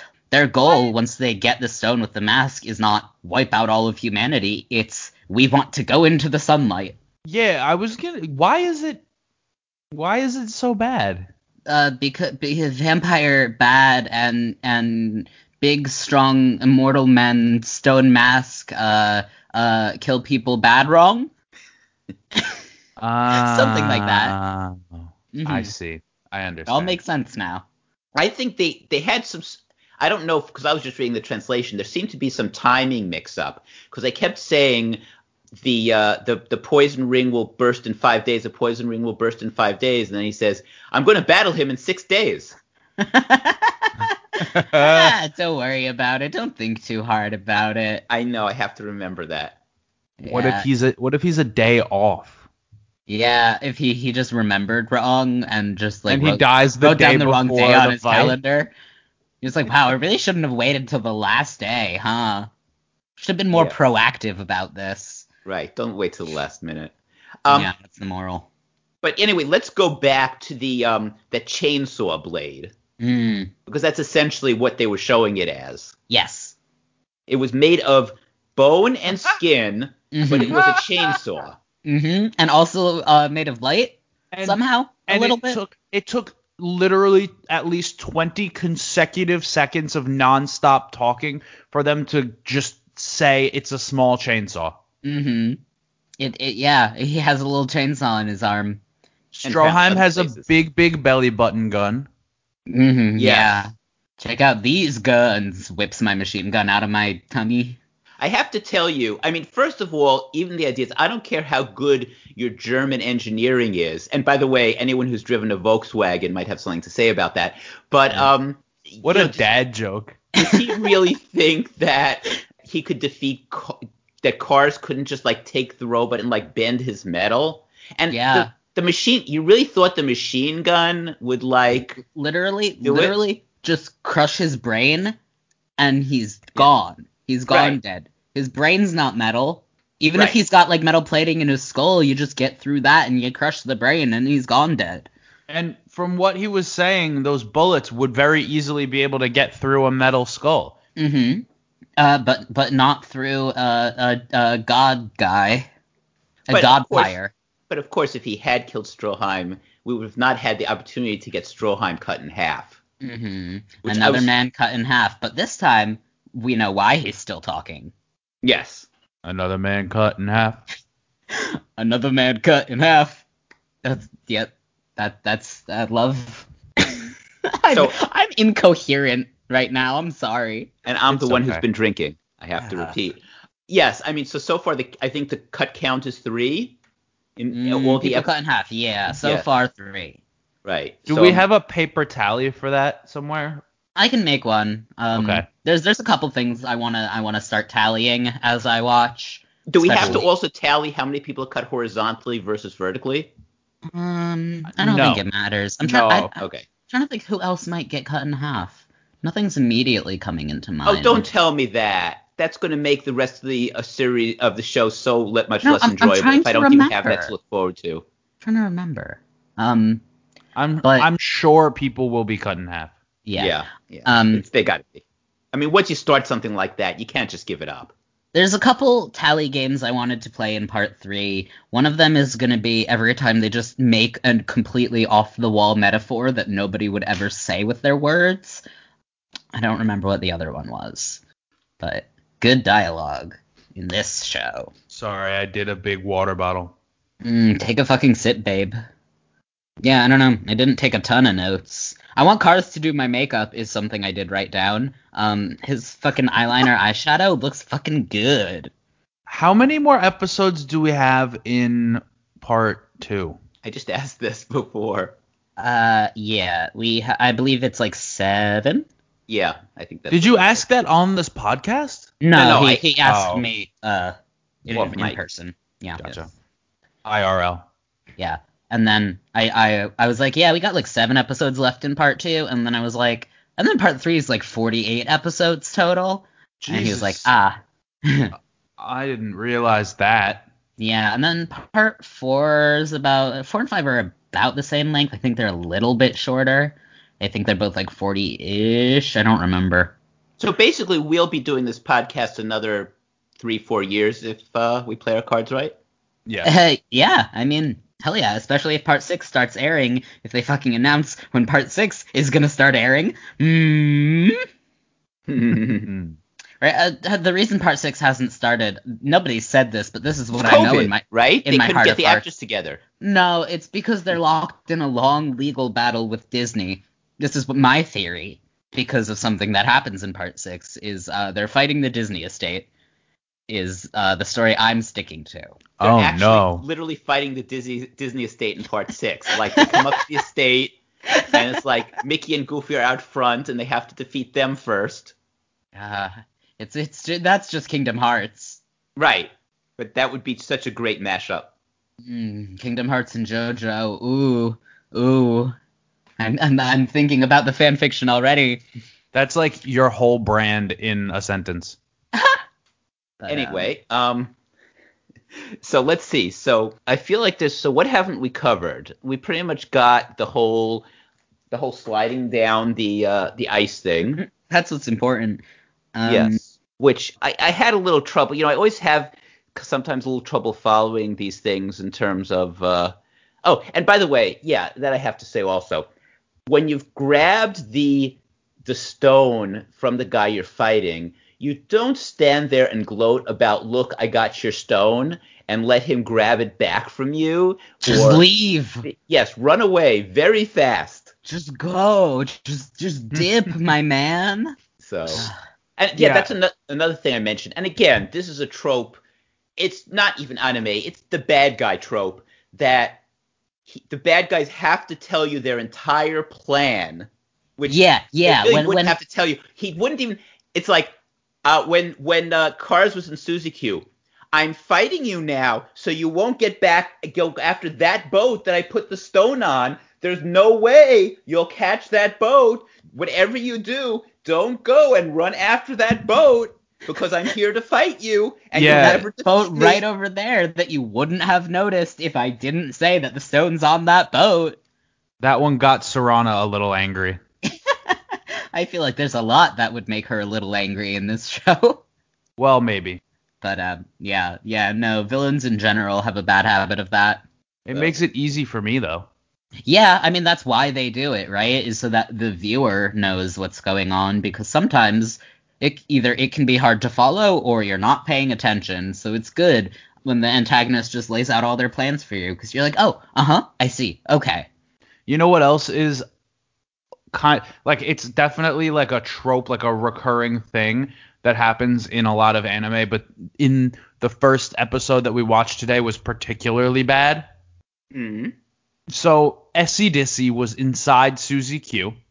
Their goal, once they get the stone with the mask, is not wipe out all of humanity. It's we want to go into the sunlight Yeah, I was gonna. Why is it? Why is it so bad? uh, because, because vampire bad and and big strong immortal men stone mask uh uh kill people bad wrong. Uh, Something like that. Ah, I Mhm. see. I It understand. all makes sense now. I think they they had some. s- I don't know because I was just reading the translation. There seemed to be some timing mix-up because they kept saying the uh, the the poison ring will burst in five days. The poison ring will burst in five days, and then he says, "I'm going to battle him in six days." Uh, ah, don't worry about it. Don't think too hard about it. I know I have to remember that. what Yeah. if he's a? What if he's a day off? Yeah, if he he just remembered wrong and just like and he wrote, dies the wrote day down the before wrong day the on his fight? calendar. He was like, "Wow, I really shouldn't have waited till the last day, huh? Should have been more Yeah. proactive about this." Right? Don't wait till the last minute. Um, yeah, that's the moral. But anyway, let's go back to the um, the chainsaw blade Mm, because that's essentially what they were showing it as. yes. It was made of bone and skin, but it Mm-hmm. was a chainsaw. hmm And also uh, made of light And- somehow a and little it bit. Took, it took literally at least 20 consecutive seconds of nonstop talking for them to just say it's a small chainsaw. hmm It, it yeah. He has a little chainsaw in his arm. And Stroheim found has a places. big, big belly button gun. hmm Yes. Yeah. Check out these guns. Whips my machine gun out of my tummy. I have to tell you, I mean, first of all, even the ideas, I don't care how good your German engineering is. And by the way, anyone who's driven a Volkswagen might have something to say about that. But um, What you a know, dad joke. Did he really think that he could defeat? Co- that cars couldn't just like take the robot and like bend his metal. And Yeah. the, the machine, you really thought the machine gun would like literally, Do it. literally just crush his brain, and he's gone. He's gone Right. dead. His brain's not metal. Even if Right. he's got like metal plating in his skull, you just get through that and you crush the brain, and he's gone dead. And from what he was saying, those bullets would very easily be able to get through a metal skull. Mm-hmm. Uh, but but not through uh, a a god guy, a But of god course- fire. But of course, if he had killed Stroheim, we would have not had the opportunity to get Stroheim cut in half. hmm Which I Another was- man cut in half, but this time we know why he's still talking. Yes. Another man cut in half. Another man cut in half. That's yep. That that's I love. I'm, So- I'm incoherent right now. I'm sorry. And I'm the It's one okay. who's been drinking. I have to Yeah. repeat. Yes, I mean, so so far, the, I think the cut count is three. In in Mm, all the people ep- cut in half. Yeah. So Yeah. far three. right. Do So- we have a paper tally for that somewhere? I can make one. Um, Okay. There's there's a couple things I wanna I wanna start tallying as I watch. Do we have to Especially- also tally how many people are cut horizontally versus vertically? Um, I don't No. think it matters. I'm trying. No. I, I'm Okay. trying to think who else might get cut in half. Nothing's immediately coming into mind. Oh, don't tell me that. That's going to make the rest of the uh, series of the show so le- much No, less I'm- I'm enjoyable trying if I to don't even have that remember. to look forward to. trying to remember. Um, I'm But- I'm sure people will be cut in half. yeah. yeah. Um, It's- they got to be. I mean, once you start something like that, you can't just give it up. There's a couple tally games I wanted to play in part three. One of them is going to be every time they just make a completely off the wall metaphor that nobody would ever say with their words. I don't remember what the other one was, but good dialogue in this show. Sorry, I did a big water bottle. Mm, take a fucking sip, babe. Yeah, I don't know. I didn't take a ton of notes. I want Cars to do my makeup is something I did write down. Um, his fucking eyeliner eyeshadow looks fucking good. How many more episodes do we have in part two? I just asked this before. Uh, yeah, we. Ha- I believe it's like seven. Yeah, I think that's. Did you ask that on this podcast? No, No, no, he, I- he asked oh. me uh in, Off in mic. person. Yeah, Gotcha. IRL. yeah. And then I, I I was like, yeah, we got like seven episodes left in part two, and then I was like, and then part three is like forty eight episodes total. And he was like, Jesus. ah, I didn't realize that. yeah. And then part four is about four and five are about the same length. I think they're a little bit shorter. I think they're both like forty ish. I don't remember. So basically, we'll be doing this podcast another three, four years if uh, we play our cards right. Yeah. Uh, yeah, I mean, hell yeah, especially if part six starts airing, if they fucking announce when part six is gonna start airing. Mm. COVID. Mm. Right, uh, uh, the reason part six hasn't started, nobody said this, but this is what I know in my. right? in they my couldn't heart get of the hearts. actors together. No, it's because they're locked in a long legal battle with Disney. This is what my theory, because of something that happens in part six, is uh, they're fighting the Disney estate. Is uh, the story I'm sticking to. They're Oh actually no. Literally fighting the Disney Disney estate in part six. Like they come up to the estate, and it's like Mickey and Goofy are out front, and they have to defeat them first. Uh, it's it's ju- that's just Kingdom Hearts. Right. But that would be such a great mashup. Mm, Kingdom Hearts and JoJo. Ooh, ooh. I'm, I'm, I'm thinking about the fan fiction already. That's like your whole brand in a sentence. But, um, anyway, um, so let's see. So I feel like this. So what haven't we covered? We pretty much got the whole, the whole sliding down the uh, the ice thing. that's what's important. Um, yes. Which I, I had a little trouble. You know, I always have c- sometimes a little trouble following these things in terms of. Uh, oh, and by the way, yeah, that I have to say also, when you've grabbed the the stone from the guy you're fighting, you don't stand there and gloat about, look, I got your stone, and let him grab it back from you. Just or- leave. Yes, run away very fast. Just go. Just just dip, my man. So, and yeah, Yeah. that's ano- another thing I mentioned. And again, this is a trope. It's not even anime. It's the bad guy trope that he, the bad guys have to tell you their entire plan, which Yeah, They yeah. really When, wouldn't when have to tell you. He wouldn't even. It's like uh, when when uh, Cars was in Suzy Q. I'm fighting you now, so you won't get back go after that boat that I put the stone on. There's no way you'll catch that boat. Whatever you do, don't go and run after that boat because I'm here to fight you. And Yeah. you'll never boat defeat me." right over there that you wouldn't have noticed if I didn't say that the stone's on that boat. That one got Serana a little angry. I feel like there's a lot that would make her a little angry in this show. Well, maybe. But um, yeah, yeah, no, villains in general have a bad habit of that. It Well. makes it easy for me though. Yeah, I mean that's why they do it, right? Is so that the viewer knows what's going on because sometimes it either it can be hard to follow or you're not paying attention. So it's good when the antagonist just lays out all their plans for you because you're like, "Oh, uh-huh, I see. Okay." You know what else is kind like it's definitely like a trope, like a recurring thing that happens in a lot of anime, but in the first episode that we watched today was particularly bad. Mhm. So Essie Dissy was inside Suzy Q